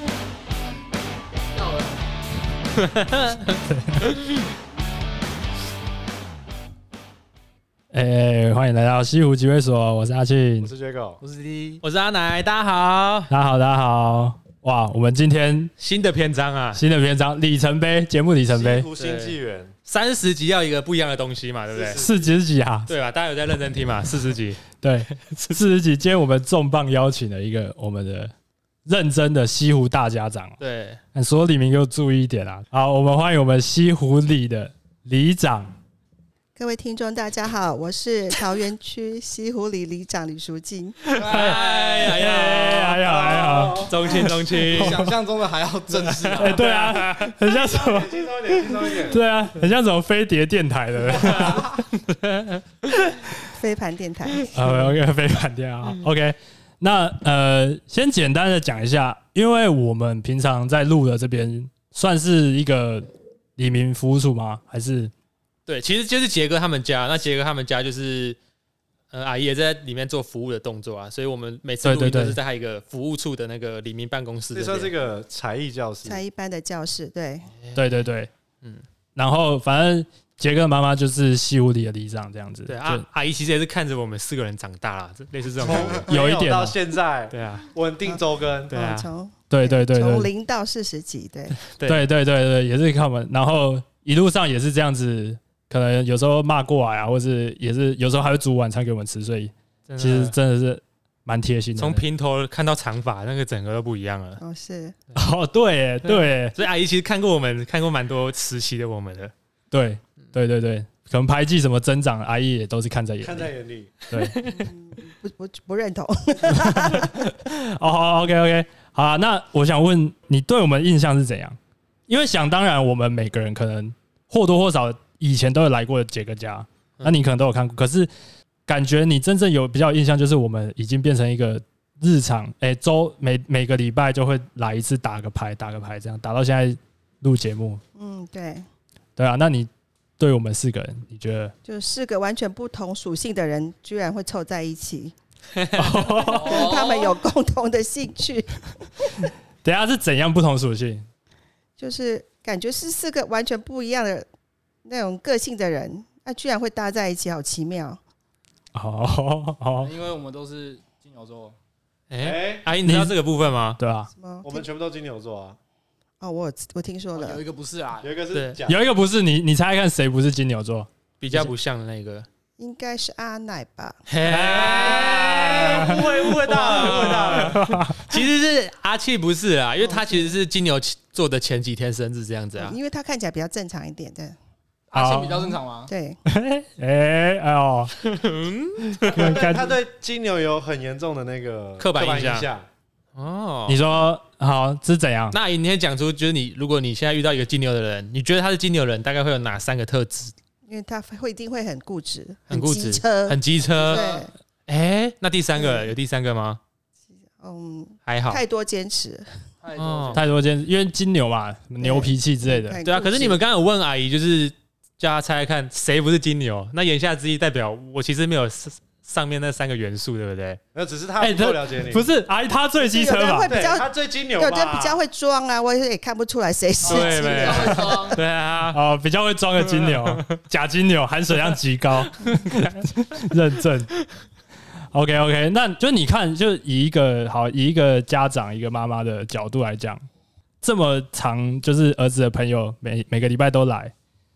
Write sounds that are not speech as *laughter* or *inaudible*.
哎、欢迎来到西湖集会所，我是阿庆我，是 Jago，我是我是阿奶，大家好。大家好，大家好。哇，我们今天新的篇章啊，新的篇章里程碑节目里程碑哎西湖新纪元，三十集要一个不一样的东西嘛，对不对？四十几啊，对吧？大家有在认真听嘛？四十集，对，四十几。今天我们重磅邀请了一个我们的认真的西湖大家长，对，但所有李明给我注意一点啊。好，我们欢迎我们西湖里的里长，各位听众，大家好，我是桃园区西湖里里长李淑金。哎呀哎呀呀哎呀，中青中青，想象中的还要正式、啊。哎、对啊，很像什么？轻松一点，轻松一点。对啊，很像什么飞碟电台的。 *laughs* 飞盘电台。呃，OK，非反调啊。OK，那呃，先简单的讲一下，因为我们平常在录的这边算是一个李明服务处吗？还是对，其实就是杰哥他们家，那杰哥他们家就是。呃，阿姨也在里面做服务的动作啊，所以我们每次对录音对都对是在他一个服务处的那个李明办公室这这算是一边。个才艺教室，才一般的教室，对，对对对，嗯嗯。然后反正杰哥妈妈就是西湖里的里长这样子，对啊，阿姨其实也是看着我们四个人长大啦，这类似这种从感觉。有一没点啊到现在对啊，稳定周更，对啊嗯从对对对对从对零到四十几，对， *laughs* 对对对对，也是看我们，然后一路上也是这样子。可能有时候骂过来啊，或是也是有时候还会煮晚餐给我们吃，所以真的其实真的是蛮贴心的。嗯从平头看到长发，那个整个都不一样了。哦是，哦，对耶对耶，所以阿姨其实看过我们，看过蛮多时期的我们的。对嗯对对对，可能拍戏什么增长，阿姨也都是看在眼看里在。眼里。嗯不不不认同。哦，好，OK OK，好啊、那我想问你对我们印象是怎样？因为想当然，我们每个人可能或多或少以前都有来过杰哥家，嗯那你可能都有看过，可是感觉你真正有比较有印象，就是我们已经变成一个日常，哎、周每每个礼拜就会来一次打个牌，打个牌这样，打到现在录节目，嗯，对，对啊，那你对我们四个人，你 *laughs* 觉得？ *laughs* 就四个完全不同属性的人，居然会凑在一起，哦跟 *laughs* 他们有共同的兴趣，等一下是怎样不同属性？就是感觉是四个完全不一样的那种个性的人，那居然会搭在一起，好奇妙。哦哦，因为我们都是金牛座，哎，哎，阿姨，你知道这个部分吗？对啊，什么？我们全部都金牛座啊，哦，我有我听说了有一，个不是啊，有一个是对假，有一个不是你，你猜猜看谁不是金牛座？比较不像的那个。应该是阿奶吧？哎，误会误会 *laughs* 到了，误会到了。其实是阿气不是啊，因为他其实是金牛座的前几天生日这样子啊嗯。因为他看起来比较正常一点的，阿好啊信比较正常哦吗？对， *laughs* 哎哎呦，*laughs* 他看他看对金牛有很严重的那个刻板印象印象，哦，你说好是怎样？那阿姨你先讲出，就是你如果你现在遇到一个金牛的人，你觉得他是金牛人，大概会有哪三个特质？因为他会一定会很固执，很固执机车，很呃机车。对，哎，那第三个有第三个吗？嗯，还好。太多坚持，太哦多太多见，因为金牛嘛，什么牛脾气之类的。很对啊，固执可是你们刚刚有问阿姨，就是叫她猜猜看谁不是金牛？那言下之意代表我其实没有上上面那三个元素，对不对？那只是他哎不够他了解你，不是，阿姨她最机车有的人吧会？比对，较他最金牛有吧，的比较会装啊，我也看不出来谁是金哦对牛。呗，会装对啊，哦，比较会装的金牛，假金牛，含水量极高，认证。OK OK，那就你看，就以一个好以一个家长一个妈妈的角度来讲，这么长就是儿子的朋友每每个礼拜都来，